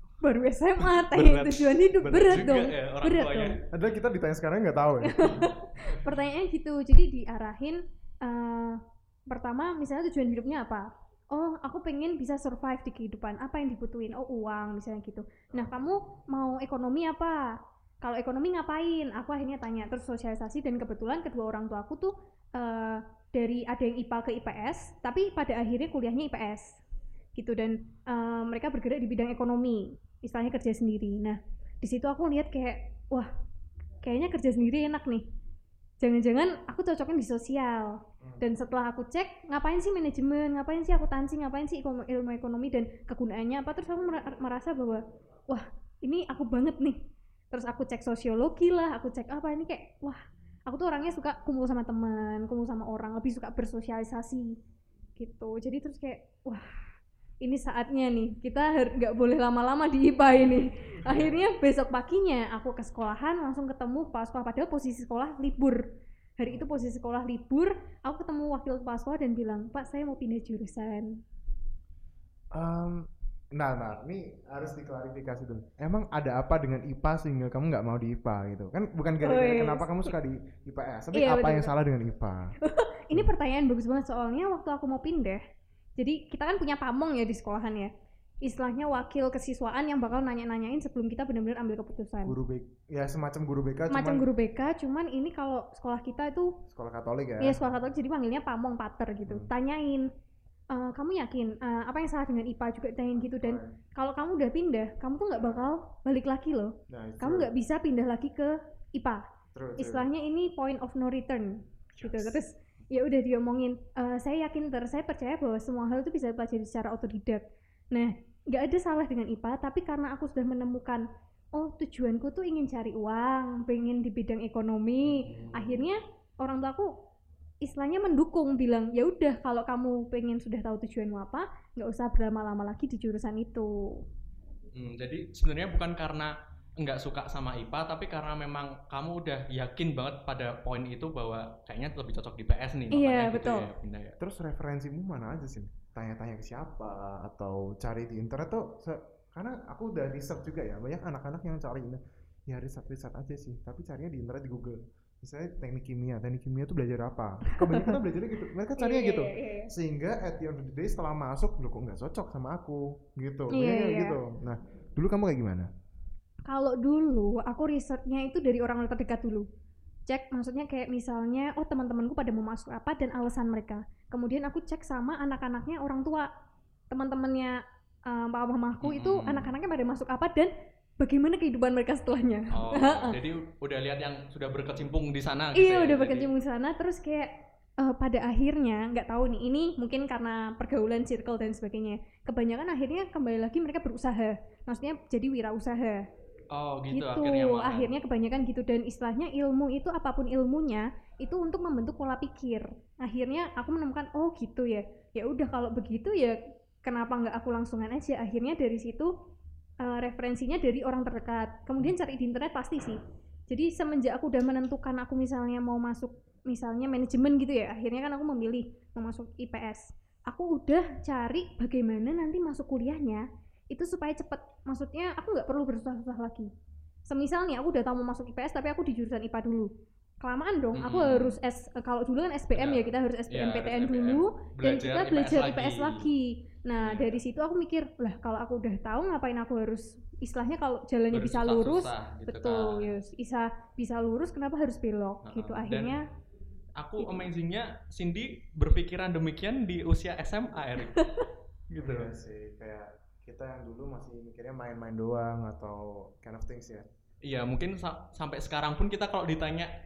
baru SMA tanya Berat. tujuan hidup berat, juga dong. ya orang berat tuanya. dong. Ada kita ditanya sekarang nggak tahu ya. pertanyaannya gitu jadi diarahin eh, pertama misalnya tujuan hidupnya apa oh aku pengen bisa survive di kehidupan apa yang dibutuhin oh uang misalnya gitu nah kamu mau ekonomi apa kalau ekonomi ngapain aku akhirnya tanya terus sosialisasi dan kebetulan kedua orang tua aku tuh eh, dari ada yang IPA ke IPS tapi pada akhirnya kuliahnya IPS gitu dan eh, mereka bergerak di bidang ekonomi istilahnya kerja sendiri nah di situ aku lihat kayak wah kayaknya kerja sendiri enak nih jangan-jangan aku cocoknya di sosial dan setelah aku cek ngapain sih manajemen ngapain sih akuntansi ngapain sih ilmu, ilmu ekonomi dan kegunaannya apa terus aku mer- merasa bahwa wah ini aku banget nih terus aku cek sosiologi lah aku cek apa ini kayak wah aku tuh orangnya suka kumpul sama teman kumpul sama orang lebih suka bersosialisasi gitu jadi terus kayak wah ini saatnya nih kita har- nggak boleh lama-lama di IPA ini akhirnya besok paginya aku ke sekolahan langsung ketemu kepala sekolah padahal posisi sekolah libur hari itu posisi sekolah libur aku ketemu wakil kepala sekolah dan bilang pak saya mau pindah jurusan Em, nah, nah, ini harus diklarifikasi dulu. Emang ada apa dengan IPA sehingga kamu nggak mau di IPA gitu? Kan bukan gara-gara Wes. kenapa kamu suka di IPS, tapi ya? apa Iya, yang betul-betul. salah dengan IPA? ini pertanyaan bagus banget soalnya waktu aku mau pindah jadi kita kan punya pamong ya di sekolahan ya istilahnya wakil kesiswaan yang bakal nanya-nanyain sebelum kita benar-benar ambil keputusan Guru BK, ya semacam guru BK macam cuman guru BK cuman ini kalau sekolah kita itu sekolah Katolik ya. Iya sekolah Katolik jadi panggilnya pamong pater gitu. Hmm. Tanyain "Eh, kamu yakin eh, apa yang salah dengan IPA juga tanyain gitu dan kalau kamu udah pindah, kamu tuh nggak bakal balik lagi loh. Nah, itu. Kamu nggak bisa pindah lagi ke IPA. True, true. Istilahnya ini point of no return gitu. Terus ya udah diomongin "Eh, saya yakin ter saya percaya bahwa semua hal itu bisa dipelajari secara otodidak. Nah, nggak ada salah dengan IPA tapi karena aku sudah menemukan oh tujuanku tuh ingin cari uang, pengen di bidang ekonomi, akhirnya orang tua aku istilahnya mendukung bilang ya udah kalau kamu pengen sudah tahu tujuanmu apa nggak usah berlama-lama lagi di jurusan itu Hmm, jadi sebenarnya bukan karena nggak suka sama IPA, tapi karena memang kamu udah yakin banget pada poin itu bahwa kayaknya lebih cocok di PS Iya, nih. makanya gitu betul. ya, pindah ya. Terus referensimu mana aja sih? Tanya-tanya ke siapa atau cari di internet tuh se- karena aku udah riset juga ya, banyak anak-anak yang cari ini ya riset-riset aja sih, tapi carinya di internet di Google. Misalnya teknik kimia, teknik kimia tuh belajar apa? Kebanyakan tuh belajarnya gitu, mereka Iya, carinya gitu. Sehingga at the end of the day setelah masuk, loh kok nggak cocok sama aku gitu. Iya Iya, iya. gitu. Nah, dulu kamu kayak gimana? kalau dulu aku risetnya itu dari orang terdekat dulu cek maksudnya kayak misalnya oh teman-temanku pada mau masuk apa dan alasan mereka kemudian aku cek sama anak-anaknya orang tua teman-temannya eh, papa mamaku itu Mm-mm. anak-anaknya pada masuk apa dan bagaimana kehidupan mereka setelahnya Oh, jadi udah lihat yang sudah berkecimpung di sana. gitu Iya ya, udah jadi- berkecimpung di sana terus kayak eh, pada akhirnya nggak tahu nih ini mungkin karena pergaulan circle dan sebagainya kebanyakan akhirnya kembali lagi mereka berusaha maksudnya jadi wirausaha Oh gitu, gitu akhirnya. malah. akhirnya kebanyakan gitu dan istilahnya ilmu itu apapun ilmunya itu untuk membentuk pola pikir akhirnya aku menemukan oh gitu ya ya udah kalau begitu ya kenapa nggak aku langsungan aja akhirnya dari situ eh, referensinya dari orang terdekat kemudian cari di internet pasti sih jadi semenjak aku udah menentukan aku misalnya mau masuk misalnya manajemen gitu ya akhirnya kan aku memilih mau masuk IPS aku udah cari bagaimana nanti masuk kuliahnya itu supaya cepet maksudnya aku nggak perlu bersusah-susah lagi semisal nih aku udah tahu mau masuk IPS tapi aku di jurusan IPA dulu kelamaan dong aku Mm-mm. harus S eh, kalau dulu kan SBM ya Benar. kita harus SBM Ya, harus PTN SBM. dulu dan Belajar kita IPS belajar IPS, lagi. lagi nah Iya. dari situ aku mikir lah kalau aku udah tahu ngapain aku harus istilahnya kalau jalannya bisa lurus Bersusah-susah gitu betul kan. yes. bisa bisa lurus kenapa harus belok Heeh. gitu Dan- akhirnya Gitu. Aku amazingnya Cindy berpikiran demikian di usia SMA, Erik. gitu. Iya sih, kayak kita yang dulu masih mikirnya main-main doang atau kind of things ya. Iya, mungkin sa- sampai sekarang pun kita kalau ditanya